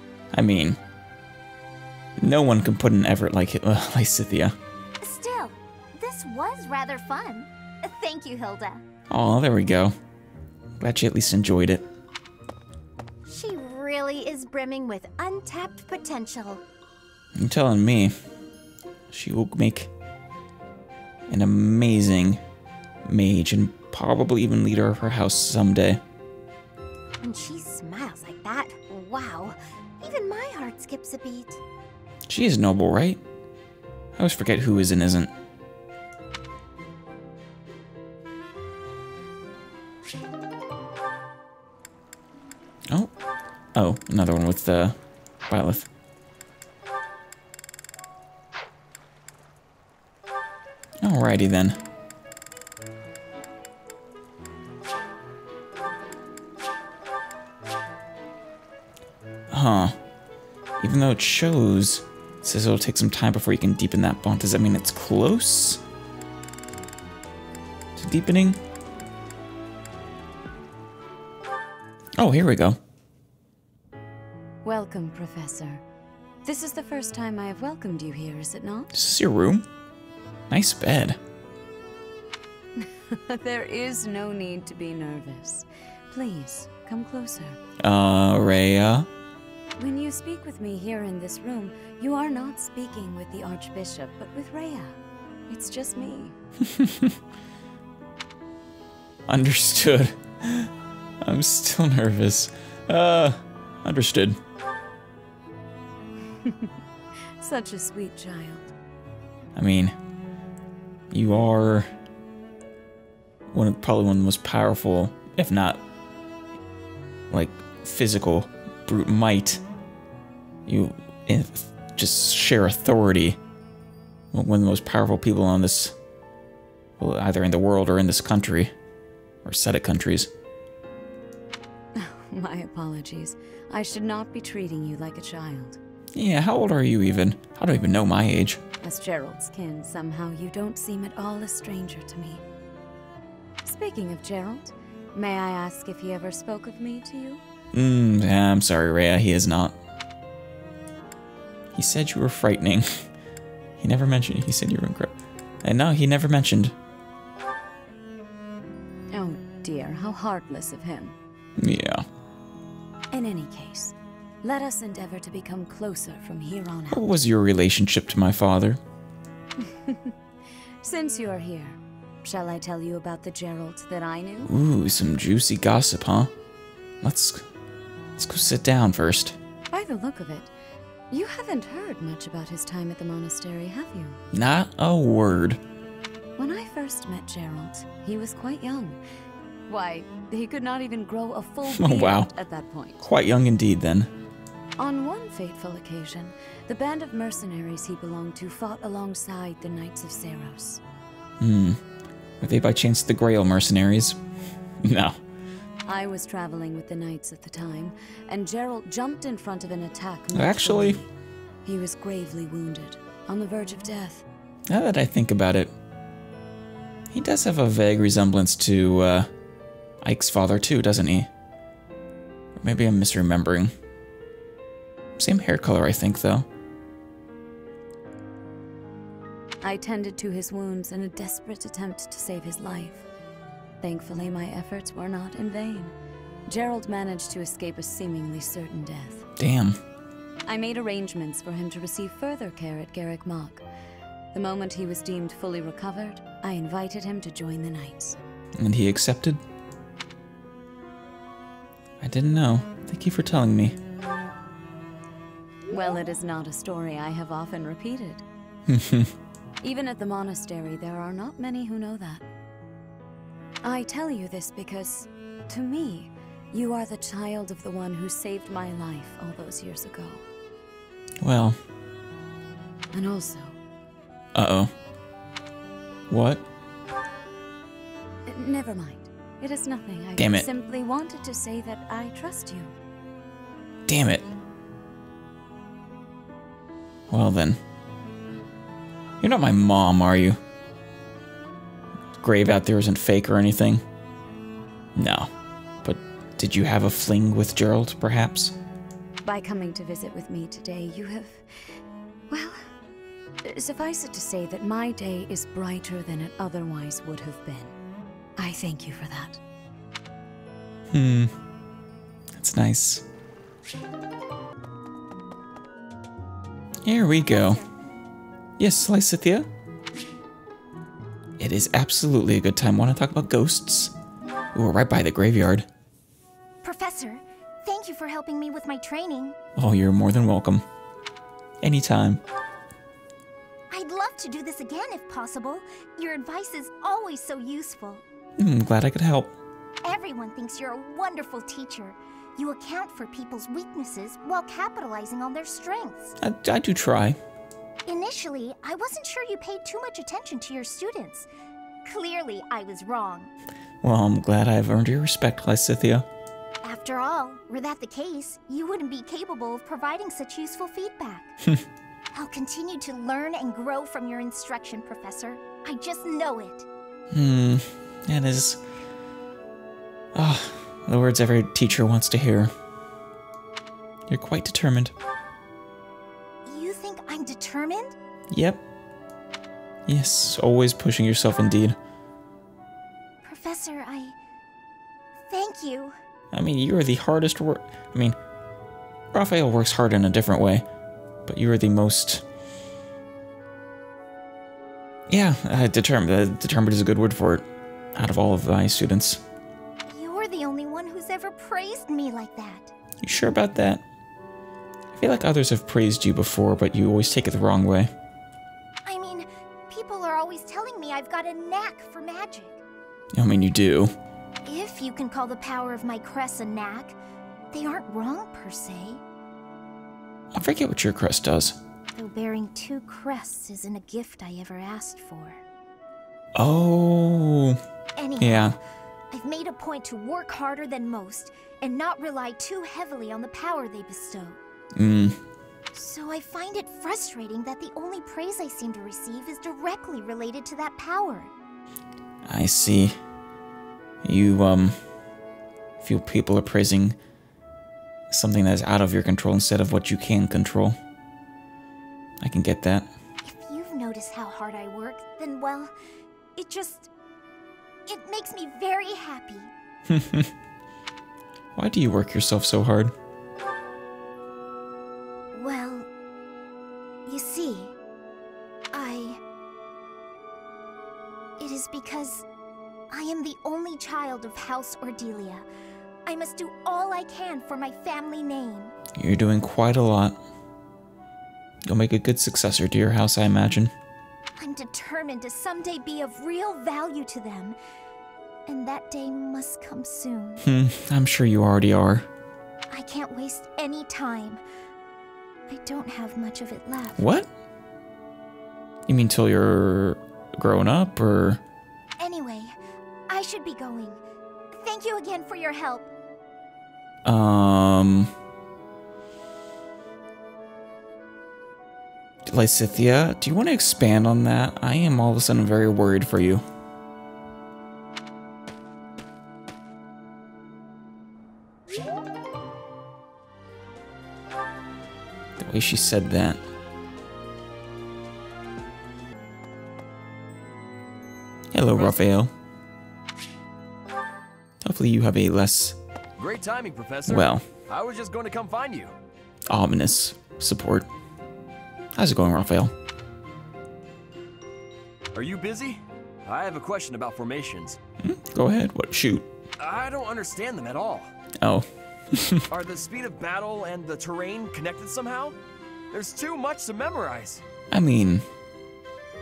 I mean, no one can put an effort like uh, like Scythia. Still, this was rather fun. Thank you, Hilda. Oh, there we go. Glad you at least enjoyed it. She really is brimming with untapped potential. You're telling me she will make an amazing mage and probably even leader of her house someday. When she smiles like that, wow, even my heart skips a beat. She is noble, right? I always forget who is and isn't. Oh. Oh, another one with uh, Byleth. Alrighty then. Huh. Even though it shows, it says it'll take some time before you can deepen that bond. Does that mean it's close to deepening? Oh, here we go. Welcome, Professor. This is the first time I have welcomed you here, is it not? This Is your room? Nice bed. there is no need to be nervous. Please, come closer. Uh, Rhea. When you speak with me here in this room, you are not speaking with the Archbishop, but with Rhea. It's just me. Understood. I'm still nervous. Uh, understood. Such a sweet child. I mean, you are one of, probably one of the most powerful, if not like physical brute might. You eh, just share authority. One of the most powerful people on this, well, either in the world or in this country, or set of countries. My apologies. I should not be treating you like a child. Yeah, how old are you even? I don't even know my age. As Jeralt's kin, somehow you don't seem at all a stranger to me. Speaking of Jeralt, may I ask if he ever spoke of me to you? Mm, I'm sorry, Rhea, he is not. He said you were frightening. he never mentioned, he said you were incredible. And no, he never mentioned. Oh dear, how heartless of him. Yeah. In any case, let us endeavor to become closer from here on out. What was your relationship to my father? Since you're here, shall I tell you about the Jeralt that I knew? Ooh, some juicy gossip, huh? Let's let's go sit down first. By the look of it, you haven't heard much about his time at the monastery, have you? Not a word. When I first met Jeralt, he was quite young. Why, he could not even grow a full beard Oh, beard wow. at that point. Quite young indeed, then. On one fateful occasion, the band of mercenaries he belonged to fought alongside the Knights of Seiros. Hmm. Were they by chance the Greil mercenaries? No. I was traveling with the Knights at the time, and Jeralt jumped in front of an attack. Actually-. He was gravely wounded, on the verge of death. Now that I think about it, he does have a vague resemblance to uh, Ike's father too, doesn't he? Or maybe I'm misremembering. Same hair color, I think, though. I tended to his wounds in a desperate attempt to save his life. Thankfully, my efforts were not in vain. Jeralt managed to escape a seemingly certain death. Damn. I made arrangements for him to receive further care at Garreg Mach. The moment he was deemed fully recovered, I invited him to join the Knights. And he accepted? I didn't know. Thank you for telling me. Well, it is not a story I have often repeated. Even at the monastery, there are not many who know that. I tell you this because, to me, you are the child of the one who saved my life all those years ago. well, And also, uh oh. What? never mind. It is nothing. I Damn it. simply wanted to say that I trust you. Damn it. Well then. You're not my mom, are you? Grave out there isn't fake or anything. No. But did you have a fling with Jeralt, perhaps? By coming to visit with me today, you have. Well, suffice it to say that my day is brighter than it otherwise would have been. I thank you for that. Hmm. That's nice. Here we go. Yes, Lysithea? It is absolutely a good time. Want to talk about ghosts? We're right by the graveyard. Professor, thank you for helping me with my training. Oh, you're more than welcome. Anytime. I'd love to do this again if possible. Your advice is always so useful. I'm glad I could help. Everyone thinks you're a wonderful teacher. You account for people's weaknesses while capitalizing on their strengths. I, I do try. Initially, I wasn't sure you paid too much attention to your students. Clearly, I was wrong. Well, I'm glad I've earned your respect, Lysithea. After all, were that the case, you wouldn't be capable of providing such useful feedback. I'll continue to learn and grow from your instruction, Professor. I just know it. Hmm, that is. Ah, the words every teacher wants to hear. You're quite determined. You think I'm determined? Yep. Yes, always pushing yourself indeed. Professor, I. Thank you. I mean, you are the hardest work. I mean, Raphael works hard in a different way, but you are the most. Yeah, uh, determined. Uh, determined is a good word for it. Out of all of my students, like that. you sure about that? I feel like others have praised you before, but you always take it the wrong way. I mean, people are always telling me I've got a knack for magic. I mean, you do. If you can call the power of my crest a knack, they aren't wrong per se. I forget what your crest does. Though bearing two crests isn't a gift I ever asked for. Oh, Anyhow, yeah. I've made a point to work harder than most and not rely too heavily on the power they bestow. Mm, So I find it frustrating that the only praise I seem to receive is directly related to that power. I see. You, um, feel people are praising something that is out of your control instead of what you can control. I can get that. If you've noticed how hard I work, then well, it just. It makes me very happy. Why do you work yourself so hard? Well, you see, I. It is because I am the only child of House Ordelia. I must do all I can for my family name. You're doing quite a lot. You'll make a good successor to your house, I imagine. I'm determined to someday be of real value to them. And that day must come soon. Hmm, I'm sure you already are. I can't waste any time. I don't have much of it left. What? You mean till you're grown up, or? Anyway, I should be going. Thank you again for your help. Um. Lysithea, do you want to expand on that? I am all of a sudden very worried for you. Way she said that. Hello, Raphael. Hopefully, you have a less, Great timing, Professor. well, I was just going to come find you. ominous support. How's it going, Raphael? Are you busy? I have a question about formations. Hmm? Go ahead. What? Shoot. I don't understand them at all. Oh. Are the speed of battle and the terrain connected somehow? There's too much to memorize. I mean,